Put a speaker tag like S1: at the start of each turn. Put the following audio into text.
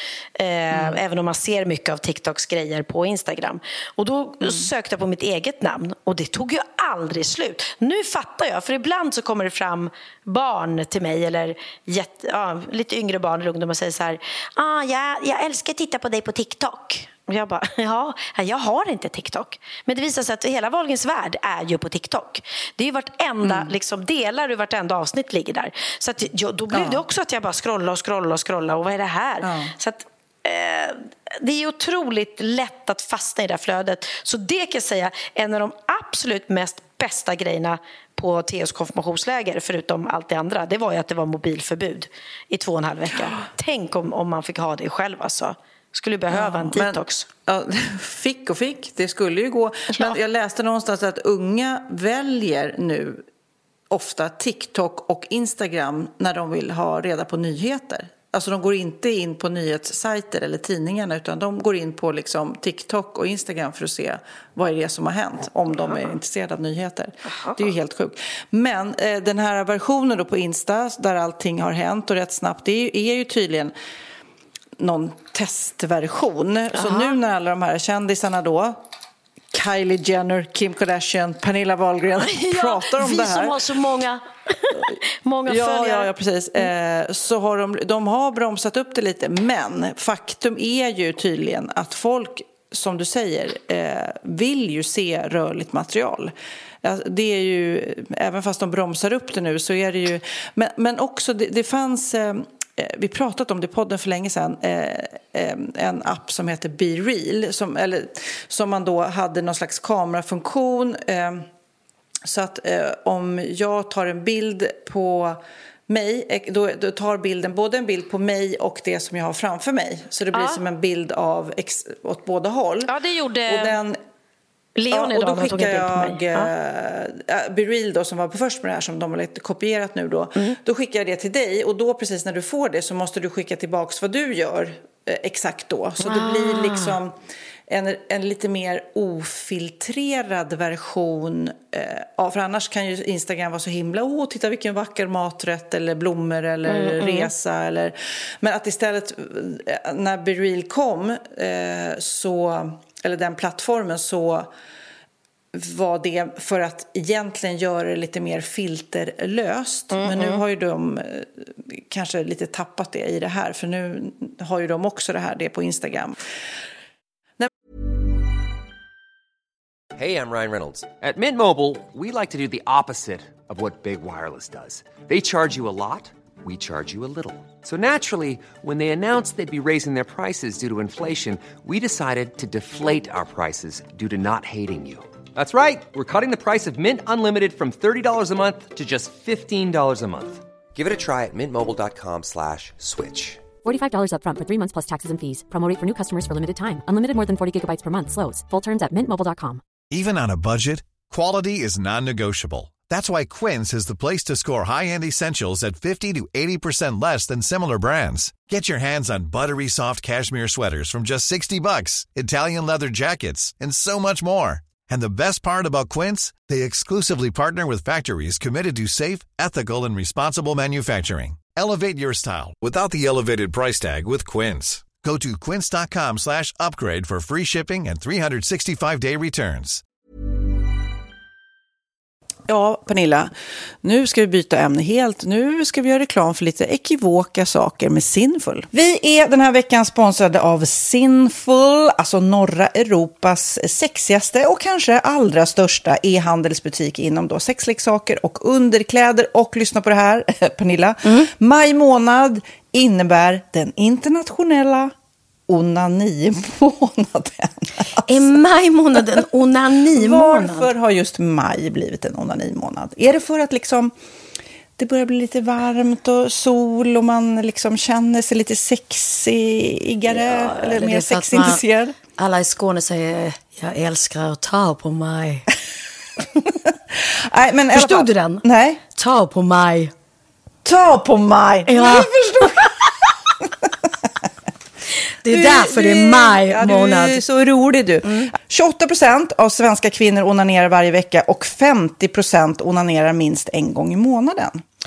S1: Eh, mm. Även om man ser mycket av TikToks grejer på Instagram. Och då mm. sökte jag på mitt eget namn och det tog ju aldrig slut. Nu fattar jag, för ibland så kommer det fram barn till mig eller jätte, ja, lite yngre barn eller ungdomar och säger så här, ah, jag, jag älskar att titta på dig på TikTok. Och jag bara, ja, jag har inte TikTok. Men det visar sig att hela Wahlgrens värld är ju på TikTok. Det är ju vartenda, mm. liksom, delar ur vartenda avsnitt ligger där. Så att, då blev ja. det också att jag bara scrollade och scrollade och scrollade. Och vad är det här? Ja. Så att, eh, det är otroligt lätt att fastna i det här flödet. Så det kan jag säga en av de absolut mest bästa grejerna på Theos konfirmationsläger, förutom allt det andra, det var ju att det var mobilförbud i två och en halv vecka. Tänk om, om man fick ha det själv alltså skulle behöva ja, en detox.
S2: Men, ja, fick och fick, det skulle ju gå. Ja. Men jag läste någonstans att unga väljer nu ofta TikTok och Instagram när de vill ha reda på nyheter. Alltså de går inte in på nyhetssajter eller tidningarna utan de går in på liksom TikTok och Instagram för att se vad är det som har hänt om de är intresserade av nyheter. Det är ju helt sjukt. Men eh, den här versionen då på Insta där allting har hänt och rätt snabbt det är ju, är ju tydligen någon testversion. Aha. Så nu när alla de här kändisarna då Kylie Jenner, Kim Kardashian, Pernilla Wahlgren ja, pratar om det här.
S1: Vi som har så många, många
S2: ja,
S1: följare.
S2: Ja, ja, precis. Eh, så har de, de har bromsat upp det lite. Men faktum är ju tydligen att folk, som du säger, eh, vill ju se rörligt material. Det är ju, även fast de bromsar upp det nu så är det ju... Men, men också, det, det fanns Eh, vi pratat om det i podden för länge sedan, eh, eh, en app som heter Be Real som, eller, som man då hade någon slags kamerafunktion. Så att om jag tar en bild på mig, då, då, tar bilden både en bild på mig och det som jag har framför mig. Så det blir ja. som en bild av ex, åt båda håll.
S1: Ja, det gjorde...
S2: Och den,
S1: Leon
S2: ja, och då skickar jag ja. uh, Bereal då som var på först med det här som de har lite kopierat nu då. Mm. Då skickar jag det till dig och då precis när du får det så måste du skicka tillbaks vad du gör eh, exakt då. Så ah. det blir liksom en, en lite mer ofiltrerad version. Eh, för annars kan ju Instagram vara så himla, åh titta vilken vacker maträtt eller blommor eller mm, mm. resa. Eller, men att istället eh, när Bereal kom eh, så eller den plattformen så var det för att egentligen göra det lite mer filterlöst. Mm, Men nu har ju de eh, kanske lite tappat det i det här för nu har ju de också det här, det på Instagram.
S3: Hej, jag Ryan Reynolds. På Mint Mobile, we like to do the opposite of what Big Wireless does. They charge you a lot. We charge you a little. So naturally, when they announced they'd be raising their prices due to inflation, we decided to deflate our prices due to not hating you. That's right. We're cutting the price of Mint Unlimited from $30 a month to just $15 a month. Give it a try at mintmobile.com slash switch.
S4: $45 upfront for three months plus taxes and fees. Promo rate for new customers for limited time. Unlimited more than 40 gigabytes per month. Slows. Full terms at mintmobile.com.
S5: Even on a budget, quality is non-negotiable. That's why Quince is the place to score high-end essentials at 50 to 80% less than similar brands. Get your hands on buttery soft cashmere sweaters from just 60 bucks, Italian leather jackets, and so much more. And the best part about Quince, they exclusively partner with factories committed to safe, ethical, and responsible manufacturing. Elevate your style without the elevated price tag with Quince. Go to quince.com slash upgrade for free shipping and 365-day returns.
S2: Ja, Pernilla, nu ska vi byta ämne helt. Nu ska vi göra reklam för lite ekivoka saker med Sinful. Vi är den här veckan sponsrade av Sinful, alltså norra Europas sexigaste och kanske allra största e-handelsbutik inom då sexleksaker och underkläder. Och lyssna på det här, Pernilla. Maj månad innebär den internationella onanimånaden.
S1: Är maj månad en onanimånad?
S2: Varför har just maj blivit en onanimånad? Är det för att liksom det börjar bli lite varmt och sol och man liksom känner sig lite sexigare eller,
S1: eller
S2: mer sexintresserad?
S1: man- Alla i Skåne säger jag älskar att ta på mig.
S2: Nej,
S1: Förstod
S2: fall-
S1: du den?
S2: Nej.
S1: Ta på mig.
S2: Ta på mig!
S1: Ja.
S2: Jag förstår.
S1: Det är
S2: Du-
S1: därför det är
S2: du-
S1: maj
S2: ja,
S1: månad.
S2: Du är så rolig du. 28 procent av svenska kvinnor onanerar varje vecka och 50 procent onanerar minst en gång i månaden.